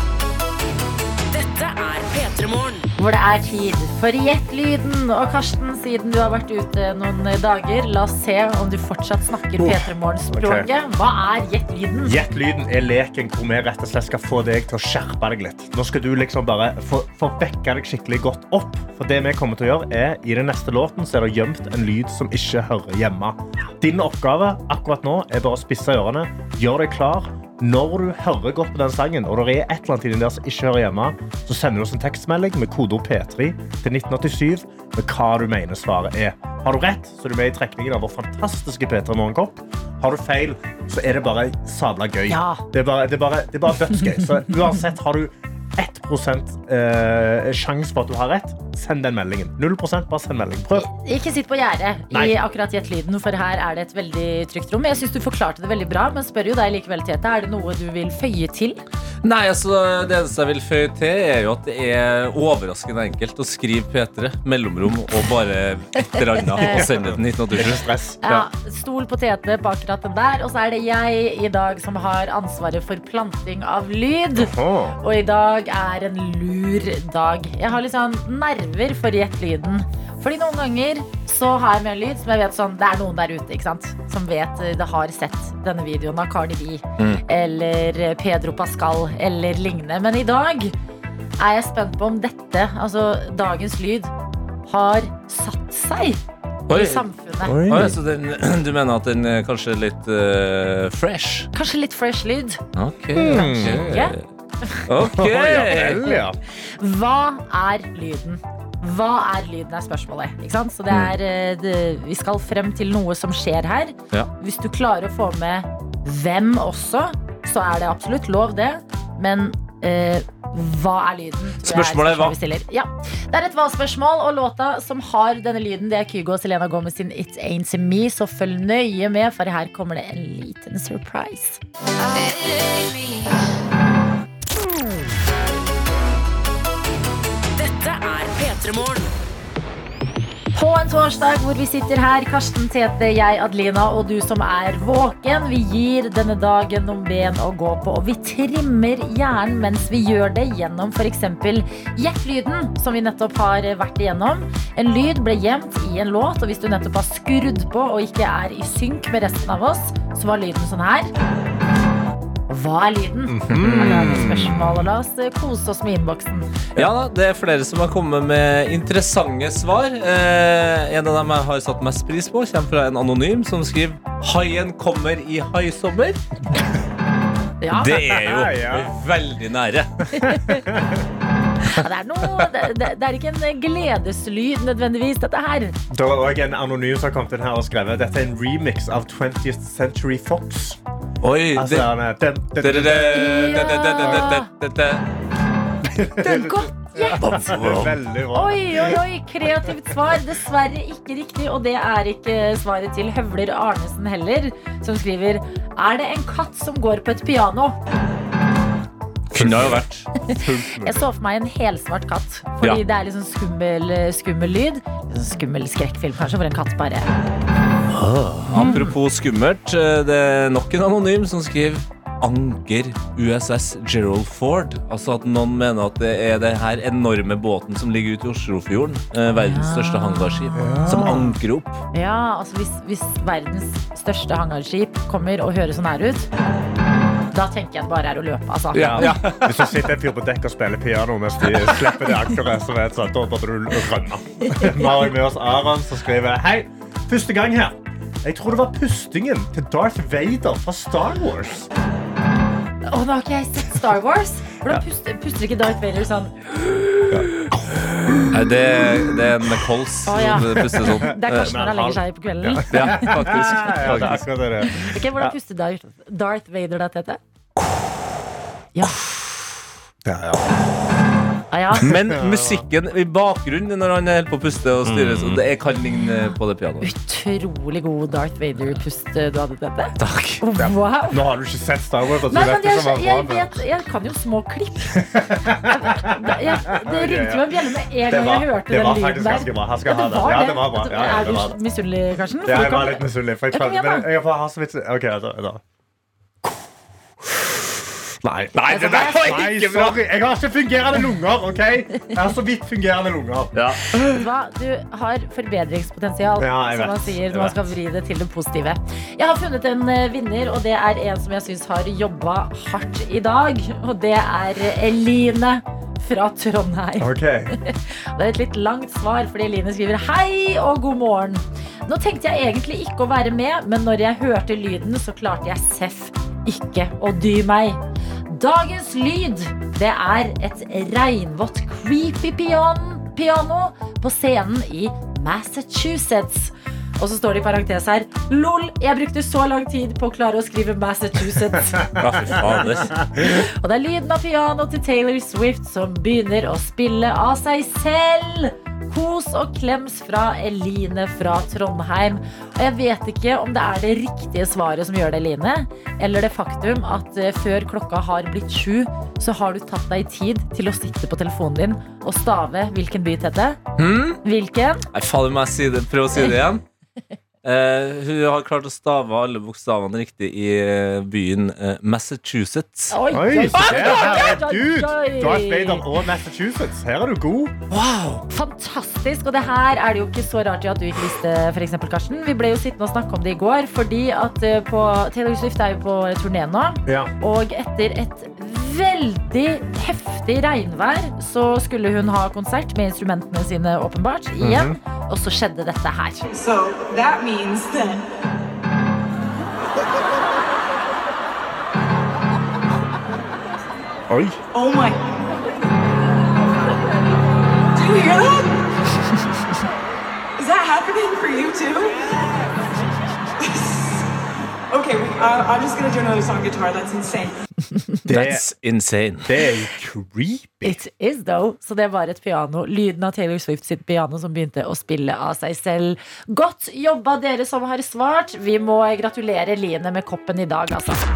Dette er P3 Morgen. Hvor det er tid for Gjett-lyden. Og Karsten, siden du har vært ute noen dager, la oss se om du fortsatt snakker Oh, P3 Morgen-språket. Hva er Gjett-lyden? Gjett-lyden er leken hvor vi rett og slett skal få deg til å skjerpe deg litt. Nå skal du liksom bare få, få deg skikkelig godt opp. For det vi kommer til å gjøre er, I den neste låten så er det gjemt en lyd som ikke hører hjemme. Din oppgave akkurat nå er bare å spisse ørene. Gjør deg klar. Når du hører godt på den sangen, og det er et eller annet inni der som ikke hører hjemme, så sender du oss en tekstmelding med kodeord P3 til 1987 med hva du mener svaret er. Har du rett, så er du med i trekningen av vår fantastiske P3 Morgenkopp. Har du feil, så er det bare sabla gøy. Ja. Det er bare, det er bare, det er bare. Så uansett har du 1 eh, sjanse for at du har rett, send den meldingen. 0% bare send melding. Prøv. Ikke sitt på gjerdet i akkurat Gjett-lyden, for her er det et veldig trygt rom. Jeg syns du forklarte det veldig bra, men spør jo deg likevel, Tete. Er det noe du vil føye til? Nei, altså Det eneste jeg vil føye til, er jo at det er overraskende enkelt å skrive P3, mellomrom og bare et eller annet og sende til 1987. Stress. Ja, Stol på Tete på akkurat den der. Og så er det jeg i dag som har ansvaret for planting av lyd. Og i dag er en lur dag. Jeg har litt sånn nerver for Gjett-lyden. Fordi noen ganger så har jeg med en lyd som jeg vet sånn Det er noen der ute ikke sant? som vet eh, det har sett denne videoen av Cardi B eller eh, Pedro Pascal eller lignende. Men i dag er jeg spent på om dette, altså dagens lyd, har satt seg Oi. i samfunnet. Oi. Oi, så den, du mener at den er kanskje er litt uh, fresh? Kanskje litt fresh lyd. Ok. Ja. Ok. Hva er lyden? Hva er lyden, er spørsmålet. Ikke sant? Så det er, eh, det, vi skal frem til noe som skjer her. Ja. Hvis du klarer å få med hvem også, så er det absolutt lov, det. Men eh, hva er lyden? Spørsmålet er hva? Ja. Det er et hva-spørsmål, og låta som har denne lyden, det er Kygo og Selena Gomez sin It Ain't To Me, så følg nøye med, for her kommer det en liten surprise. Dette På en torsdag hvor vi sitter her, Karsten Tete, jeg, Adelina og du som er våken. Vi gir denne dagen noen ben å gå på, og vi trimmer hjernen mens vi gjør det gjennom f.eks. Gjett-lyden, som vi nettopp har vært igjennom. En lyd ble gjemt i en låt, og hvis du nettopp har skrudd på og ikke er i synk med resten av oss, så var lyden sånn her. Hva er lyden? Er det spørsmål, og La oss eh, kose oss med innboksen. Ja da, det er flere som har kommet med interessante svar. Eh, en av dem jeg har satt mest pris på, kommer fra en anonym som skriver Haien kommer i haisommer. Ja, Det er jo Ja. veldig nære. Ja, det, er noe, det, det, er ikke en gledeslyd nødvendigvis, dette her. Det var også en anonym som kom til her og skrev Dette er en remix av 20th Century Fox. Oi! Veldig bra. Oi, oi, oi. Kreativt svar. Dessverre ikke riktig. Og det er ikke svaret til Høvler Arnesen heller, som skriver Er det en katt som går på et piano? Kunne jo vært. Jeg så for meg en helsvart katt. Fordi ja. det er litt sånn skummel, skummel lyd. Sånn skummel skrekkfilm, kanskje, hvor en katt bare Apropos skummelt, eh, det er nok en anonym som skriver Anker USS Gerald Ford. Altså at noen mener at det er det her enorme båten som ligger ute i Oslofjorden, eh, verdens Ja. største hangarskip, som anker opp. Ja, altså hvis, hvis verdens største hangarskip kommer og høres sånn her ut, da tenker jeg det bare er å løpe, altså. Ja. Hvis du sitter en fyr på dekk og spiller piano mens de slipper det ankeret, så vet du at da burde du rømme. Vi har med oss Aron som skriver Hei, første gang her. Jeg tror det var pustingen til Darth Vader fra Star Wars. Å, nå har ikke jeg sett Star Wars. Hvordan puster, puster ikke Darth Vader sånn? Nei, det, det er en kols Å, ja. som puster sånn. Det er kanskje når han legger seg på kvelden. Ja, faktisk. Ja, det er faktisk. akkurat det det er. Ok, hvordan puster Darth, Darth Vader da, Tete? Ja. Ja, ja. Ja. Men musikken i bakgrunnen når han holder på å puste og styre, så det kan ligne på det pianoet. Utrolig god Darth Vader-pust du hadde, Tete. Takk. Wow. Nå har du ikke sett Star Wars. Nei, men jeg, jeg, jeg, vet, jeg kan jo små klipp. Jeg, jeg, det ringte meg en bjelle med en Det gang var, jeg hørte det den var lyden faktisk der. ganske bra. Han skal Ja, ha det det. Ja, det. det var bra. Ja, ja, er det var du misunnelig, Karsten? Ja, jeg var litt misunnelig. for jeg jeg, jeg, jeg, jeg, jeg, jeg har så vidt Ok, da, da. Nei. Nei, det der var Nei, ikke bra! sorry. Jeg har ikke fungerende lunger. ok? Jeg har så vidt fungerende lunger. Ja. Du hva? Du har forbedringspotensial, Ja, jeg som man sier når man skal vri det til det positive. Jeg har funnet en eh, vinner, og det er en som jeg syns har jobba hardt i dag. Og det er Eline fra Trondheim. Okay. Det er et litt langt svar, fordi Eline skriver hei og god morgen. Nå tenkte jeg egentlig ikke å være med, men når jeg hørte lyden, så klarte jeg seff ikke å dy meg. Dagens lyd, det er et regnvått creepy piano på scenen i Massachusetts. Og så står det i parentes her LOL, jeg brukte så lang tid på å klare å skrive Massachusetts. Og det er lyden av piano til Taylor Swift som begynner å spille av seg selv. Kos og klems fra Eline fra Trondheim. Og jeg vet ikke om det er det riktige svaret som gjør det, Eline, eller det faktum at eh, før klokka har blitt sju, så har du tatt deg tid til å sitte på telefonen din og stave hvilken by, Tete? Hmm? Hvilken? Nei, fader meg, si det. prøv å si det igjen. Eh, hun har klart å stave alle bokstavene riktig i eh, byen eh, Massachusetts. Oi, Oi, herregud! Du Darth Vader og Massachusetts. Her er du god. Wow! Fantastisk, og det her er det jo ikke så rart at du ikke visste, for eksempel, Karsten. Vi ble jo sittende og snakke om det i går, fordi at eh, på Taylor Swift er jo på turné nå. Ja. Og etter et veldig heftig regnvær så skulle hun ha konsert med instrumentene sine, åpenbart, igjen. Og så skjedde dette her. So that means that. Oi. Oh my. Do you hear that? Is that happening for you too? Okay, uh, I'm just gonna do another song guitar. That's insane. That's insane. det er jo creepy. It is though. Så det var et piano. Lyden av Taylor Swift sitt piano som begynte å spille av seg selv. Godt jobba, dere som har svart. Vi må gratulere Line med koppen i dag, altså.